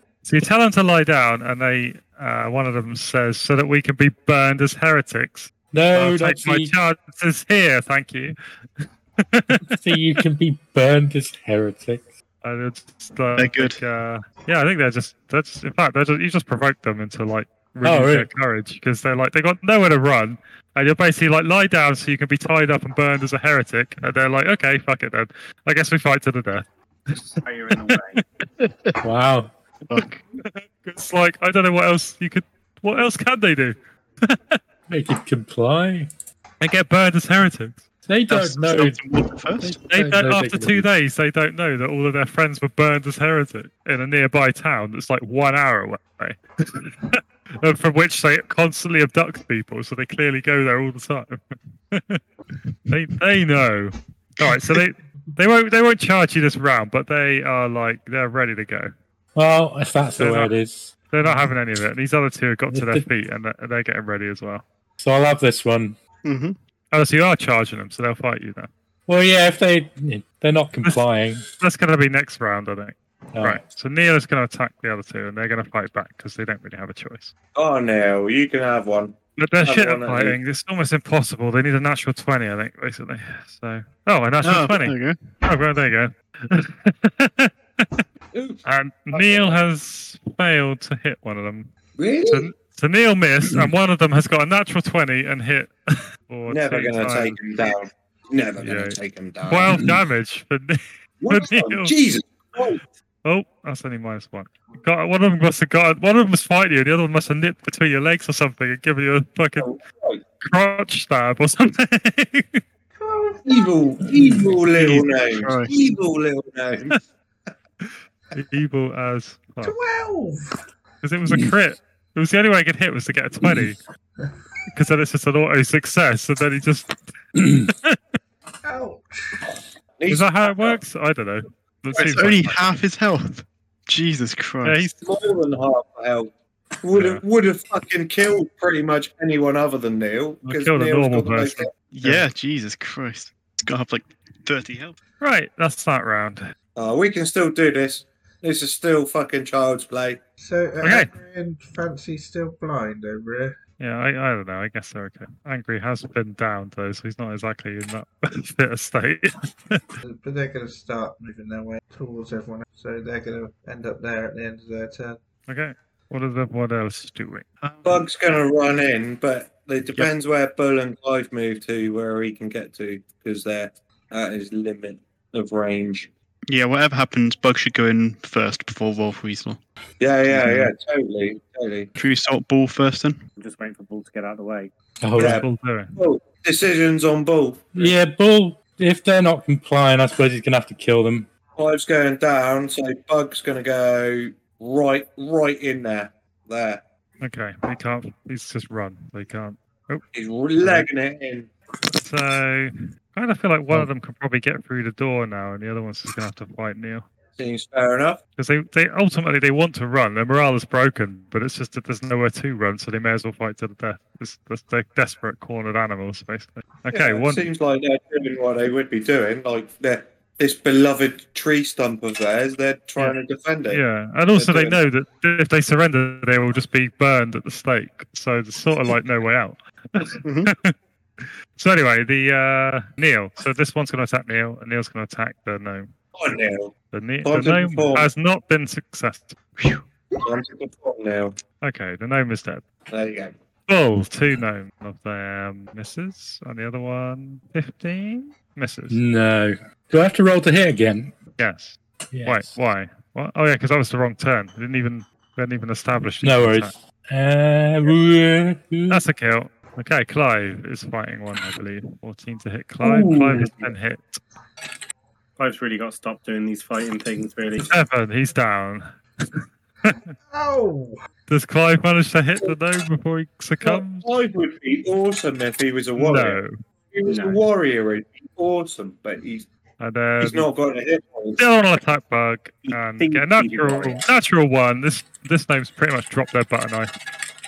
So you tell them to lie down, and they uh, one of them says, "So that we can be burned as heretics." No, I'll not take my so you, chances here, thank you. so you can be burned as heretics. And it's just, uh, They're I think, uh, yeah, I think they're just they're just in fact they're just you just provoked them into like Oh, renewed really? their courage because they're like they got nowhere to run, and you're basically like lie down so you can be tied up and burned as a heretic, and they're like, okay, fuck it then, I guess we fight to the death. Throw you in the way. Wow. Fuck. It's like I don't know what else you could what else can they do? They could comply. They get burned as heretics. They don't That's know. something water They first. They don't don't, know after they two can- days, they don't know that all of their friends were burned as heretics in a nearby town that's like one hour away, and from which they constantly abduct people. So they clearly go there all the time. they they know. All right, so they they won't they won't charge you this round, but they are like they're ready to go. Well, if that's the They're way it not- is. They're not having any of it. And these other two have got to their feet and they're, they're getting ready as well. So I'll have this one. Mm-hmm. Oh, so you are charging them, so they'll fight you then. Well, yeah, if they they're not complying. uh, That's going to be next round, I think. No. Right. Um, So Neo's going to attack the other two, and they're going to fight back because they don't really have a choice. Oh no, you can have one. But they're Other shit at one, I fighting. It's almost impossible. They need a natural twenty, I think, basically. So oh, a natural Ah, twenty. there you go. Oh, well, there you go. and Neil has failed to hit one of them. Really? So, so Neil missed, and one of them has got a natural twenty and hit. Or Never two gonna times. take him down. Never gonna Yeah. take him down. Twelve damage for Neil. What? Neil. Jesus. Christ. Oh, that's only minus one. God, one of them must have got. One of them was fighting you, and the other one must have nipped between your legs or something and given you a fucking Oh, right. crotch stab or something. Evil, evil little Jesus name. Christ. Evil little name. Evil as because 12! it was a crit. It was the only way I could hit was to get a twenty. Because then it's just an auto success, and then he just—is Ouch! that how it works? I don't know. That It's seems only like- half his health. Jesus yeah, Christ. he's, More than half health. Would have would have fucking killed pretty much anyone other than Neil. I 'cause killed a Neil's normal got the most- person. Yeah, Jesus Christ. He's got to have like 30 health. right, that's that round. Oh, we can still do this. This is still fucking child's play. So, uh, Okay. and Fancy still blind over here. Yeah, I, I don't know. I guess they're okay. Angry has been downed though, so he's not exactly in that fit of state. But they're going to start moving their way towards everyone. else. So they're going to end up there at the end of their turn. Okay. What is everyone else doing? Bug's gonna run in, but it depends where Bull and Clive move to, where he can get to, because they're at his limit of range. Yeah, whatever happens, Bug should go in first before Wolf Weasel. Yeah, yeah, Mm-hmm. Mhm. yeah, totally, totally. Should we salt Ball first then? I'm just waiting for Bull to get out of the way. Oh, Yeah. right. Bull doing? Bull, decisions on Bull. Yeah, Bull. If they're not complying, I suppose he's gonna have to kill them. Clive's going down, so Bug's gonna go right, right in there. There, Okay, they can't. He's just run. They can't. he's legging it in. So, I kind of feel like one of them can probably get through the door now, and the other one's just gonna have to fight Neil Seems fair enough. because they, they ultimately they want to run. Their morale is broken, but it's just that there's nowhere to run, so they may as well fight to the death. It's, it's, they're desperate, cornered animals, basically. Okay, Yeah, it one. seems like they're doing what they would be doing, like they're, this beloved tree stump of theirs. They're trying to defend it. Yeah, and also they They're know that if they surrender, they will just be burned at the stake. So there's sort of like no way out. so anyway, the uh, Neil. So this one's going to attack Neil, and Neil's going to attack the gnome. Come on now, The, ne- the Five and gnome four. has not been successful. time to perform now. Okay, the gnome is dead. There you go. Bull, two gnome of them misses, and the other one 15 misses. No. Do I have to roll to hit again? Yes. Yes. Why? Why? What? Oh yeah, because that was the wrong turn. We didn't even we didn't even establish. the No worries. attack. Uh, That's a kill. Okay, Clive is fighting one, I believe. 14 to hit Clive. Clive has been hit. Clive's really got to stop doing these fighting things, really. Seven, he's down. Oh! Does Clive manage to hit the gnome before he succumbs? Clive would be awesome if he was a warrior. No. If he was a No. warrior, he'd be awesome, but he's And then he's not got a hit point. still on attack bug and Think get a he's a natural warrior. natural one. This this name's pretty much dropped their butter knife.